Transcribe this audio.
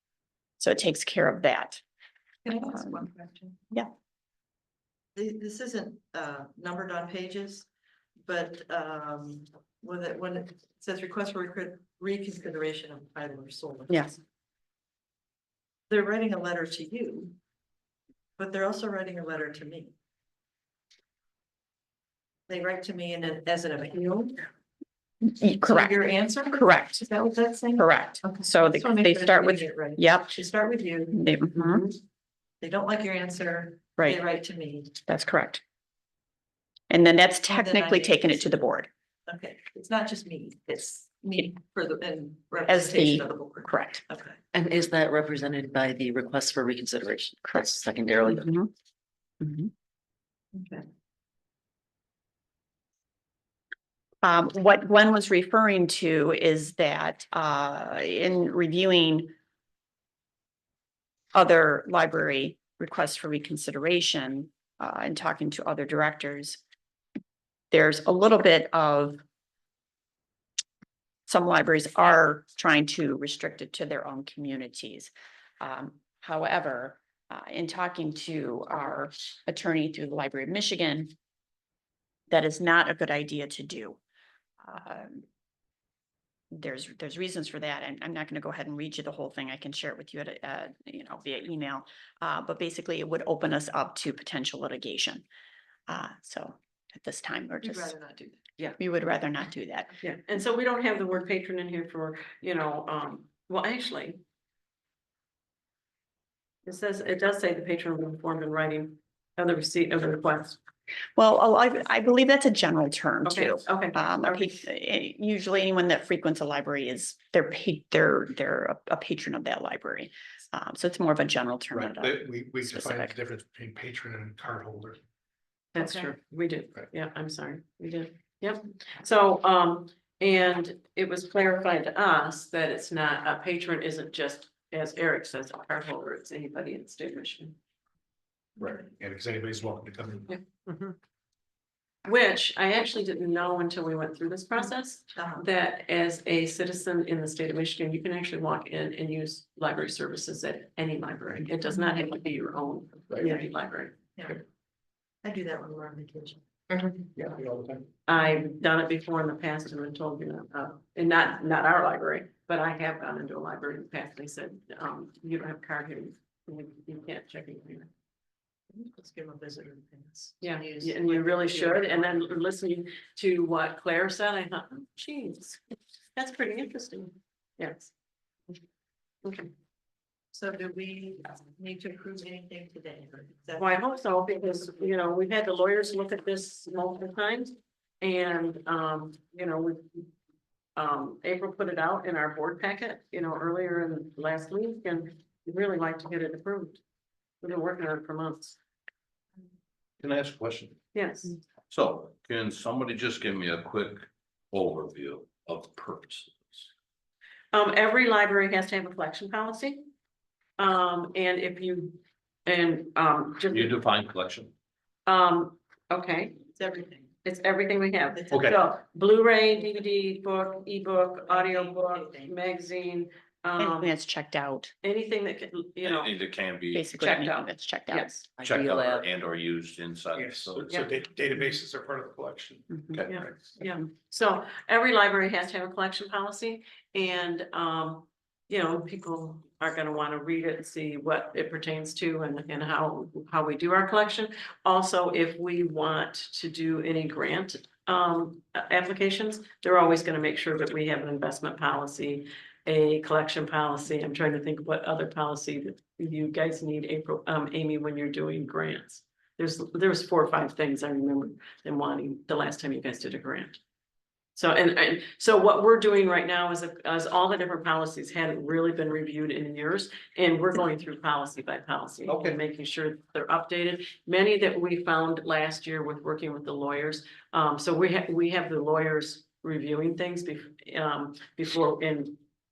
So it takes care of that. Can I ask Um, one question? yeah. Th- This, isn't, uh, numbered on pages, but, um, when it, when it says request for recon- reconsideration of title or sole. Yes. They're writing a letter to you, but they're also writing a letter to me. They write to me in an, as an appeal. Y- to Correct, Your answer? correct, Is that what that's saying? correct. Okay. So they, Just wanna make they sure I'm start with, getting it right. yep, They start with you. they- mhm, They don't like your answer. They right, write to me. that's correct. And then that's And then I technically need to taking it to the consider. board, Okay, it's not just me, it's me for the, and As the- representation of the board. correct. Okay, And is that represented by the request for reconsideration? Correct. That's Secondarily, Mhm. Mhm. okay. Um, what Gwen was referring to is that, uh, in reviewing other library requests for reconsideration, uh, and talking to other directors, there's a little bit of some libraries are trying to restrict it to their own communities. Um, however, uh, in talking to our attorney through the Library of Michigan, that is not a good idea to do um, There's, there's reasons for that, and I'm not gonna go ahead and read you the whole thing. I can share it with you at, a- uh, you know, via email. Uh, but basically it would open us up to potential litigation. Uh, so at this time, we're You'd just, rather not do that. we would rather not do that. Yeah, and so we don't have the word patron in here for, you know, um, well, actually. It says, it does say the patron will inform in writing of the receipt of the request. Well, oh, I, I believe that's a general term Okay, too. okay, Um, a Okay. pa- eh, usually anyone that frequents a library is, they're paid, they're, they're a- a patron of that library. Um, so it's more of a general term. Right, than a- but we, we define the specific. difference between patron and cardholder. that's Okay. true, we did, Right. yeah, I'm sorry, we did, yep, so, um, and it was clarified to us that it's not, a patron isn't just. As Eric says, a cardholder, it's anybody in state Michigan. Right. And because anybody's welcome to come in. Which I actually didn't know until we went through this process, Uh-huh. that as a citizen in the state of Michigan, you can actually walk in and use library services at any library. It does not have to be your own community library. I do that when we're on vacation. Mm-hmm. Yeah, all the time. I've done it before in the past and been told, you know, uh, and not, not our library, but I have gone into a library in the past. They said, um, you don't have a card here. You you can't check in here. Let's give them a visitor. pass. Yeah, Use- y- and you really should. And then listening to what Claire said, I thought, oh, geez, that's pretty interesting. Yes. Okay. So do we need to approve anything today? or is that- Well, I hope so, because, you know, we've had the lawyers look at this multiple times, and, um, you know, we. Um, April put it out in our board packet, you know, earlier in last week, and we'd really like to get it approved. We've been working on it for months, Can I ask a question? yes, So can somebody just give me a quick overview of the purpose? um, every library has to have a collection policy. Um, and if you, and, um, just, You define collection? um, okay, It's everything. it's everything we have, It's Okay. So Blu-ray, DVD, book, ebook, audiobook, magazine, Anything um, that's checked out, anything that can, you know, Anything that can be basically checked anything out. that's checked out. yes. checked ideal out app, and or used inside. the Yes, so facility. so da- databases are part of the collection. Mhm. Okay. Mm-hmm. Yeah. right. Yeah, so every library has to have a collection policy and, um, you know, people are gonna wanna read it and see what it pertains to and, and how, how we do our collection. Also, if we want to do any grant, um, a- applications, they're always gonna make sure that we have an investment policy, a collection policy. I'm trying to think what other policy that you guys need, April, um, Amy, when you're doing grants. There's, there's four or five things I remember them wanting the last time you guys did a grant. So, and, and, so what we're doing right now is, is all the different policies hadn't really been reviewed in years, and we're going through policy by policy. and Okay. Making sure that they're updated, many that we found last year with working with the lawyers, um, so we have, we have the lawyers reviewing things bef- um, before, and